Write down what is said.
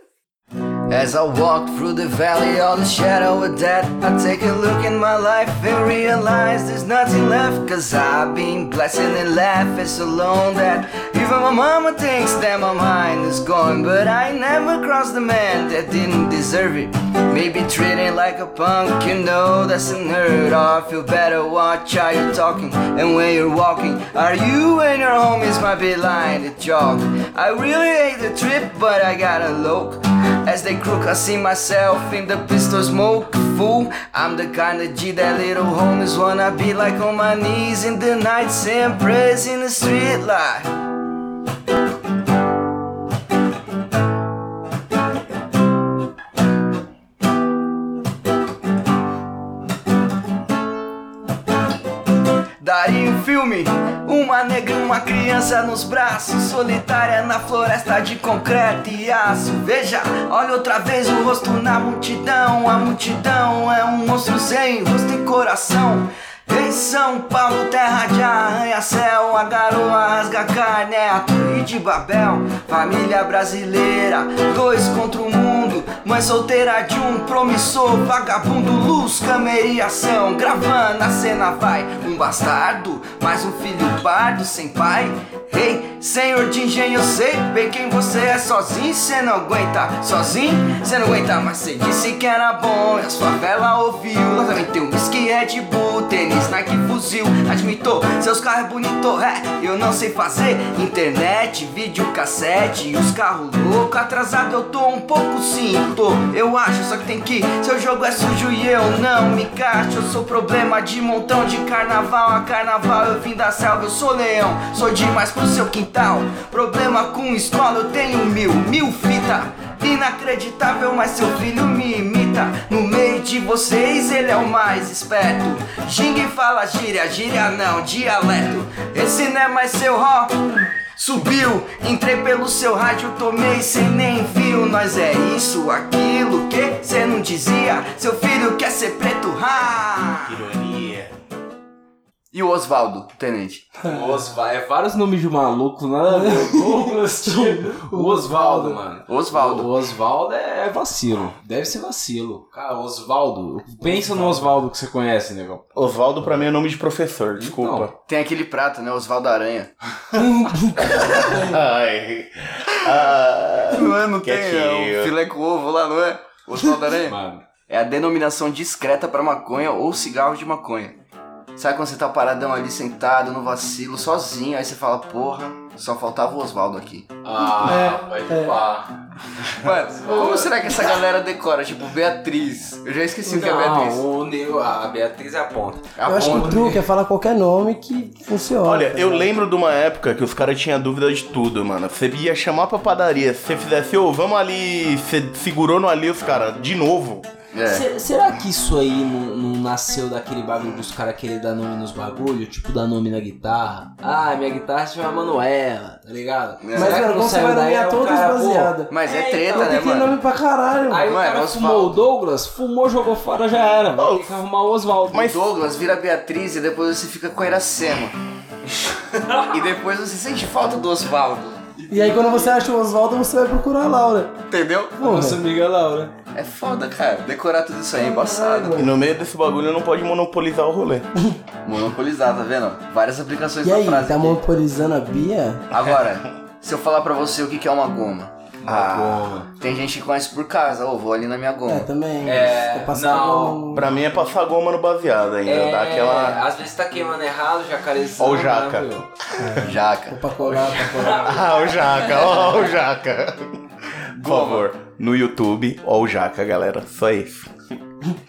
As I walk through the valley of the shadow of death, I take a look in my life and realize there's nothing left. Cause I've been blessed and laughing so long that even my mama thinks that my mind is gone. But I never crossed the man that didn't deserve it. Maybe treated like a punk, you know, that's unheard of. You better watch how you're talking and when you're walking. Are you and your homies might be lying to jog? I really hate the trip, but I gotta look. As they crook, I see myself in the pistol smoke. Fool, I'm the kind of G that little homies wanna be like on my knees in the nights and prayers in the street light. Daria um filme, uma negra e uma criança nos braços, solitária na floresta de concreto e aço. Veja, olha outra vez o rosto na multidão. A multidão é um monstro sem rosto e coração. Em São Paulo, terra de arranha-céu, a garoa rasga a carne, é a torre de Babel. Família brasileira, dois contra o mundo, mãe solteira de um promissor, vagabundo, luz, câmera e ação. Gravando a cena vai, um bastardo, mais um filho pardo, sem pai. Ei, senhor de engenho, eu sei bem quem você é sozinho, cê não aguenta. Sozinho, cê não aguenta, mas cê disse que era bom. E as favela ouviu, lá também tem um whisky Red Bull, tênis Nike fuzil. Admitou, seus carros é bonito, é, eu não sei fazer. Internet, vídeo, cassete, os carros loucos. Atrasado eu tô um pouco sim, tô, eu acho, só que tem que. Seu jogo é sujo e eu não me encaixo. Eu sou problema de montão de carnaval a carnaval. Eu vim da selva, eu sou leão, sou demais pro seu quintal. Problema com escola, eu tenho mil, mil fita. Inacreditável, mas seu filho me imita. No meio de vocês, ele é o mais esperto. Xingue e fala gíria, gíria não, dialeto. Esse não é mais seu ró. Subiu, entrei pelo seu rádio, tomei sem nem fio. Nós é isso, aquilo que cê não dizia. Seu filho quer ser preto, ha! Ironia. E o Oswaldo, tenente? Osva- é vários nomes de maluco, nada a ver. Douglas, tio. O Osvaldo, mano. Oswaldo. O Osvaldo é vacilo. Deve ser vacilo. Cara, Osvaldo. Pensa no Osvaldo que você conhece, negão. Oswaldo pra mim é nome de professor, desculpa. Tem aquele prato, né? Oswaldo Aranha. Ai. Ah. Mano, Quietinho. é filé com ovo lá, não é? Oswaldo Aranha? Mano. É a denominação discreta pra maconha ou cigarro de maconha. Sabe quando você tá paradão ali sentado no vacilo sozinho, aí você fala, porra, só faltava o Oswaldo aqui. Ah, vai é. pá. Mano, como será que essa galera decora? Tipo, Beatriz. Eu já esqueci o que é Beatriz. Não, o nego, a Beatriz é a ponta. A Eu acho que ponta. o truque é falar qualquer nome que funciona. Olha, tá eu ligado? lembro de uma época que os caras tinham dúvida de tudo, mano. Você ia chamar pra padaria, se você fizesse, ô, vamos ali, você segurou no ali os caras, de novo. É. Se- será que isso aí não, não nasceu daquele bagulho dos caras querer dar nome nos bagulho? Tipo, dar nome na guitarra? Ah, minha guitarra se chama Manuela, tá ligado? É. Mas, Será que mano, não como você saiu vai daí? nomear Aí o todos cara, pô, baseado? Mas é treta, Então né, tem que ter mano? nome pra caralho, mano. Aí o Mano, é cara Osvaldo. fumou o Douglas, fumou, jogou fora, já era. Vai ter que arrumar o Oswaldo. Mas... Douglas vira Beatriz e depois você fica com a Iracema. e depois você sente falta do Oswaldo. E aí quando você acha o Oswaldo, você vai procurar a Laura. Entendeu? Pô, Nossa amiga Laura. É foda, cara. Decorar tudo isso aí é embaçado. E no meio desse bagulho não pode monopolizar o rolê. Monopolizar, tá vendo? Várias aplicações E pra aí, frase. tá aqui. monopolizando a Bia? Agora, se eu falar pra você o que que é uma goma. Ah, goma. Tem gente que conhece por casa, ou vou ali na minha É, goma. também. É, Tá passando não. um- Pra mim é passar goma no baseado ainda, dar É, aquela. Às vezes tá queimando errado, jacarezão. Ó o jaca. né, meu? É. Jaca. Pra colar, pra colar. Ah, o Jaca, ó o Jaca. Por favor, no YouTube, ó o Jaca, galera. Só isso.